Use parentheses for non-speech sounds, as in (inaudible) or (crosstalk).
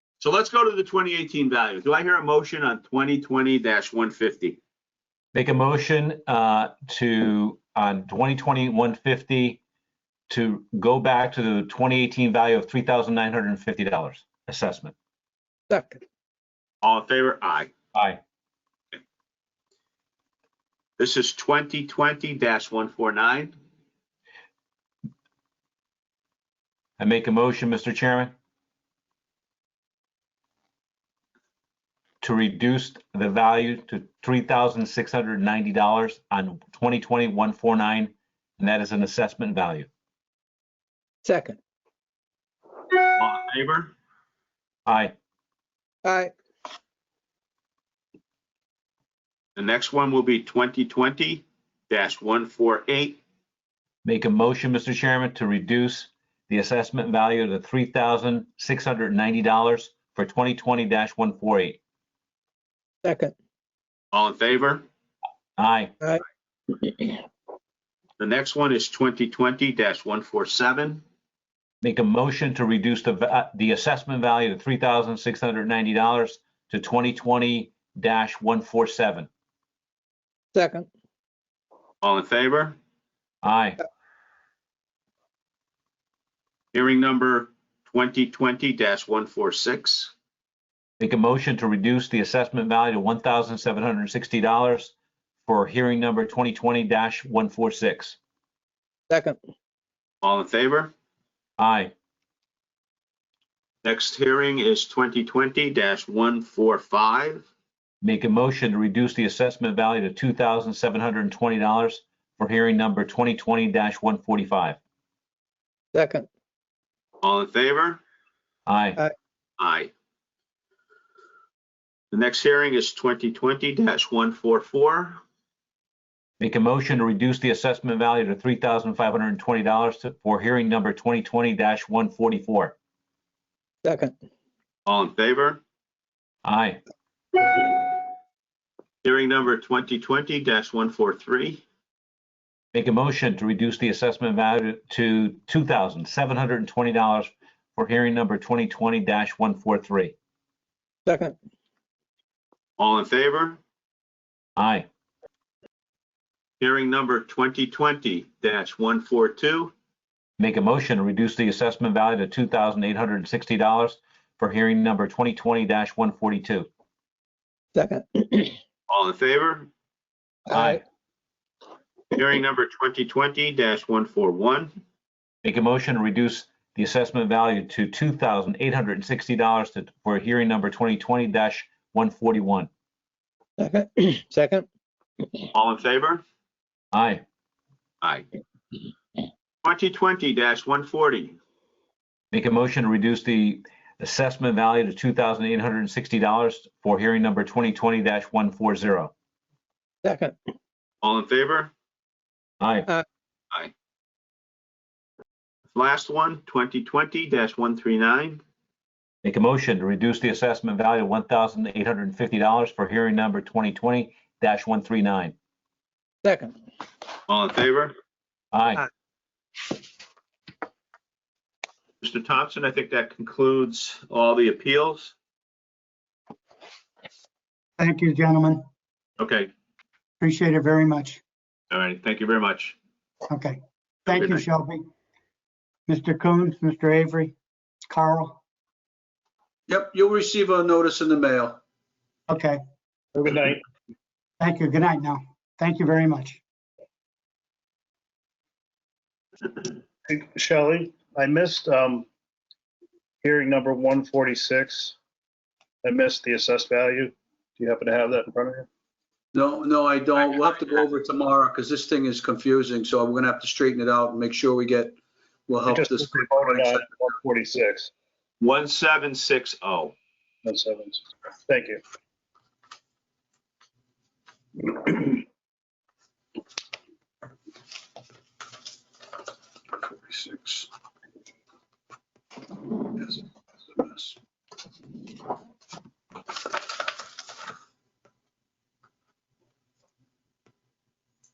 so let's go to the 2018 value. Do I hear a motion on 2020-150? Make a motion uh, to, on 2020-150, to go back to the 2018 value of $3,950 assessment. Second, All in favor? Aye. Aye. This is 2020-149. I make a motion, Mr. Chairman, to reduce the value to $3,690 on 2020-149, and that is an assessment value. second. All in favor? Aye. Aye, The next one will be 2020-148. Make a motion, Mr. Chairman, to reduce the assessment value to $3,690 for 2020-148. second. All in favor? Aye. The next one is 2020-147. Make a motion to reduce the, va- the assessment value to $3,690 to 2020-147. Second, All in favor? Aye. Hearing number 2020-146. Make a motion to reduce the assessment value to $1,760 for hearing number 2020-146. second, All in favor? Aye. Next hearing is 2020-145. Make a motion to reduce the assessment value to $2,720 for hearing number 2020-145. second, All in favor? Aye. Aye. The next hearing is 2020-144. Make a motion to reduce the assessment value to $3,520 to- for hearing number 2020-144. second, All in favor? Aye. Hearing number 2020-143. Make a motion to reduce the assessment value to $2,720 for hearing number 2020-143. second, All in favor? Aye. Hearing number 2020-142. Make a motion to reduce the assessment value to $2,860 for hearing number 2020-142. second. All in favor? Aye. Hearing number 2020-141. Make a motion to reduce the assessment value to $2,860 to- for hearing number 2020-141. Second, (clears throat) second, All in favor? Aye. Aye. 2020-140. Make a motion to reduce the assessment value to $2,860 for hearing number 2020-140. second, All in favor? Aye. Last one, 2020-139. Make a motion to reduce the assessment value to $1,850 for hearing number 2020-139. second. All in favor? Aye. Aye. Mr. Thompson, I think that concludes all the appeals. Thank you, gentlemen. Okay, Appreciate it very much. all right, thank you very much. Okay. Have a Thank good you, night. Shelby. Mr. Coons, Mr. Avery, Carl. Yep, you'll receive a notice in the mail. Okay. Good night. Thank you. Good night now. Thank you very much. Shelley, I missed um, hearing number 146. I missed the assessed value. Do you happen to have that in front of you? No, no, I don't. We'll have to go over it tomorrow because this thing is confusing. So we're gonna have to straighten it out and make sure we get, we'll I help just this. voted on 146. 1760. That's seven. Thank you. Forty-six.